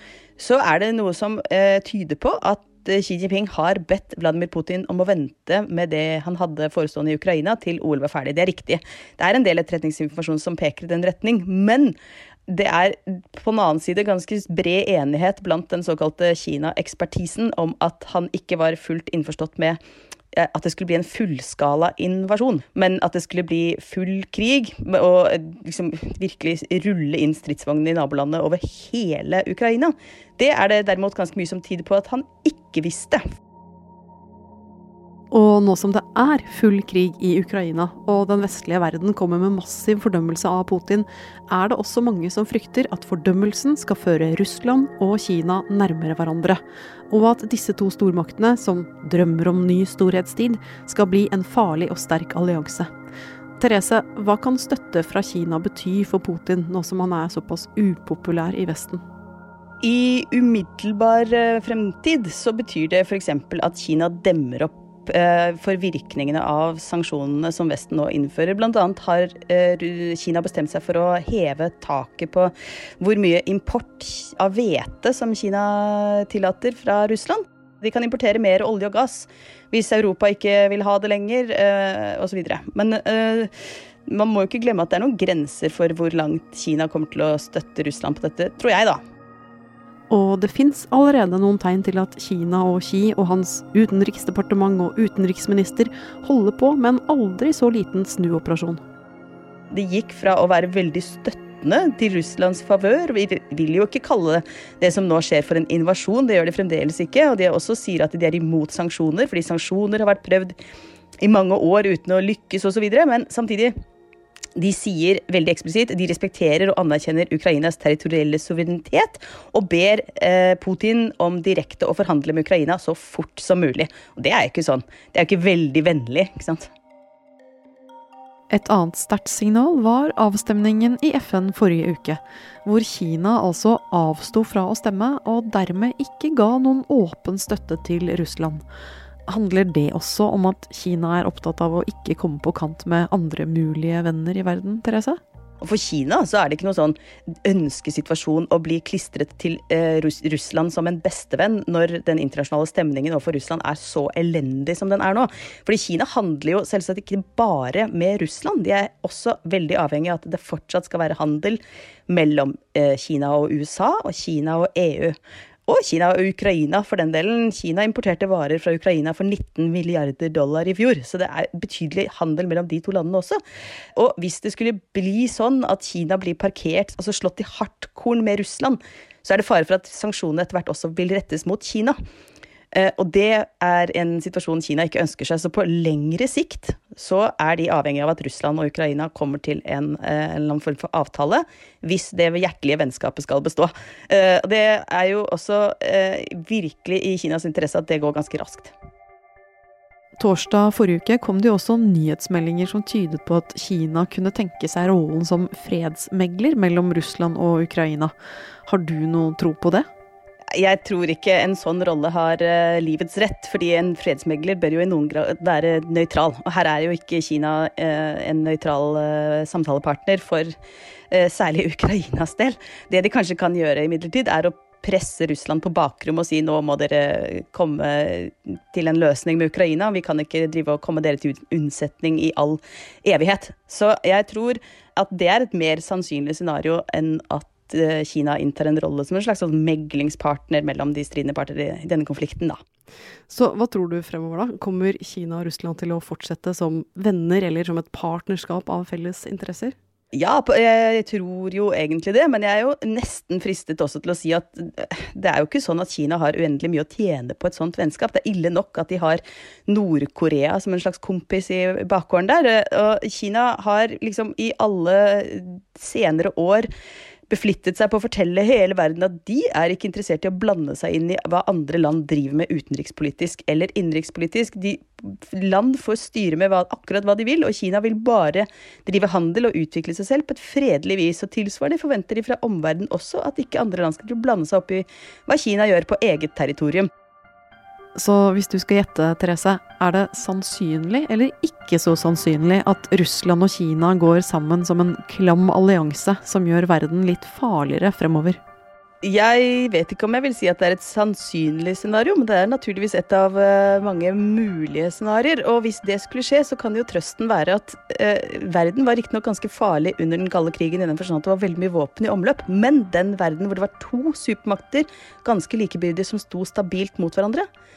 så er det noe som eh, tyder på at Xi Jinping har bedt Vladimir Putin om å vente med det han hadde forestående i Ukraina, til OL var ferdig. Det er riktig. Det er en del etterretningsinformasjon som peker i den retning. Men det er på den annen side ganske bred enighet blant den såkalte Kina-ekspertisen om at han ikke var fullt innforstått med Eh, at det skulle bli en fullskala invasjon, men at det skulle bli full krig og eh, liksom virkelig rulle inn stridsvognene i nabolandet over hele Ukraina. Det er det derimot ganske mye som tyder på at han ikke visste. Og nå som det er full krig i Ukraina, og den vestlige verden kommer med massiv fordømmelse av Putin, er det også mange som frykter at fordømmelsen skal føre Russland og Kina nærmere hverandre. Og at disse to stormaktene, som drømmer om ny storhetstid, skal bli en farlig og sterk allianse. Therese, hva kan støtte fra Kina bety for Putin, nå som han er såpass upopulær i Vesten? I umiddelbar eh, fremtid så betyr det f.eks. at Kina demmer opp Eh, for virkningene av sanksjonene som Vesten nå innfører. Annet har eh, Kina bestemt seg for å heve taket på hvor mye import av hvete som Kina tillater fra Russland. De kan importere mer olje og gass hvis Europa ikke vil ha det lenger, eh, osv. Men man må jo ikke glemme at det er noen grenser for hvor langt Kina kommer til å støtte Russland på dette, tror jeg, da. Og det fins allerede noen tegn til at Kina og Xi og hans utenriksdepartement og utenriksminister holder på med en aldri så liten snuoperasjon. Det gikk fra å være veldig støttende til Russlands favør. Vi vil jo ikke kalle det som nå skjer for en invasjon, det gjør de fremdeles ikke. Og de også sier at de er imot sanksjoner, fordi sanksjoner har vært prøvd i mange år uten å lykkes osv. Men samtidig de sier veldig eksplisitt de respekterer og anerkjenner Ukrainas territorielle suverenitet, og ber eh, Putin om direkte å forhandle med Ukraina så fort som mulig. Og det er jo ikke sånn. Det er jo ikke veldig vennlig, ikke sant. Et annet sterkt signal var avstemningen i FN forrige uke, hvor Kina altså avsto fra å stemme, og dermed ikke ga noen åpen støtte til Russland. Handler det også om at Kina er opptatt av å ikke komme på kant med andre mulige venner i verden, Therese? For Kina så er det ikke noe sånn ønskesituasjon å bli klistret til eh, Russland som en bestevenn når den internasjonale stemningen overfor Russland er så elendig som den er nå. Fordi Kina handler jo selvsagt ikke bare med Russland. De er også veldig avhengig av at det fortsatt skal være handel mellom eh, Kina og USA og Kina og EU. Og Kina og Ukraina, for den delen. Kina importerte varer fra Ukraina for 19 milliarder dollar i fjor. Så det er betydelig handel mellom de to landene også. Og hvis det skulle bli sånn at Kina blir parkert, altså slått i hardkorn med Russland, så er det fare for at sanksjonene etter hvert også vil rettes mot Kina. Eh, og det er en situasjon Kina ikke ønsker seg. Så på lengre sikt så er de avhengig av at Russland og Ukraina kommer til en, eh, eller annen form for avtale, hvis det hjertelige vennskapet skal bestå. Eh, og det er jo også virkelig i Kinas interesse at det går ganske raskt. Torsdag forrige uke kom det jo også nyhetsmeldinger som tydet på at Kina kunne tenke seg rollen som fredsmegler mellom Russland og Ukraina. Har du noe tro på det? Jeg tror ikke en sånn rolle har uh, livets rett, fordi en fredsmegler bør jo i noen grad være nøytral. Og her er jo ikke Kina uh, en nøytral uh, samtalepartner for særlig Ukrainas del. Det de kanskje kan gjøre imidlertid, er å presse Russland på bakrom og si nå må dere komme til en løsning med Ukraina. Vi kan ikke drive og komme dere til unnsetning i all evighet. Så jeg tror at det er et mer sannsynlig scenario enn at Eh, Kina inntar en rolle som en slags sånn meglingspartner mellom de stridende parter i, denne konflikten. Da. Så hva tror du fremover, da? Kommer Kina og Russland til å fortsette som venner eller som et partnerskap av felles interesser? Ja, jeg tror jo egentlig det, men jeg er jo nesten fristet også til å si at eh, det er jo ikke sånn at Kina har uendelig mye å tjene på et sånt vennskap. Det er ille nok at de har Nord-Korea som en slags kompis i bakgården der. Og Kina har liksom i alle senere år beflittet seg på å fortelle hele verden at de er ikke interessert i å blande seg inn i hva andre land driver med utenrikspolitisk eller innenrikspolitisk. land får styre med hva, akkurat hva de vil, og Kina vil bare drive handel og utvikle seg selv på et fredelig vis. Og tilsvarende forventer de fra omverdenen også at ikke andre land skal blande seg opp i hva Kina gjør på eget territorium. Så hvis du skal gjette, Therese, er det sannsynlig eller ikke så sannsynlig at Russland og Kina går sammen som en klam allianse som gjør verden litt farligere fremover? Jeg vet ikke om jeg vil si at det er et sannsynlig scenario, men det er naturligvis et av uh, mange mulige scenarioer. Og hvis det skulle skje, så kan jo trøsten være at eh, verden var riktignok ganske farlig under den kalde krigen i den forstand at det var veldig mye våpen i omløp, men den verden hvor det var to supermakter, ganske likebyrdige, som sto stabilt mot hverandre,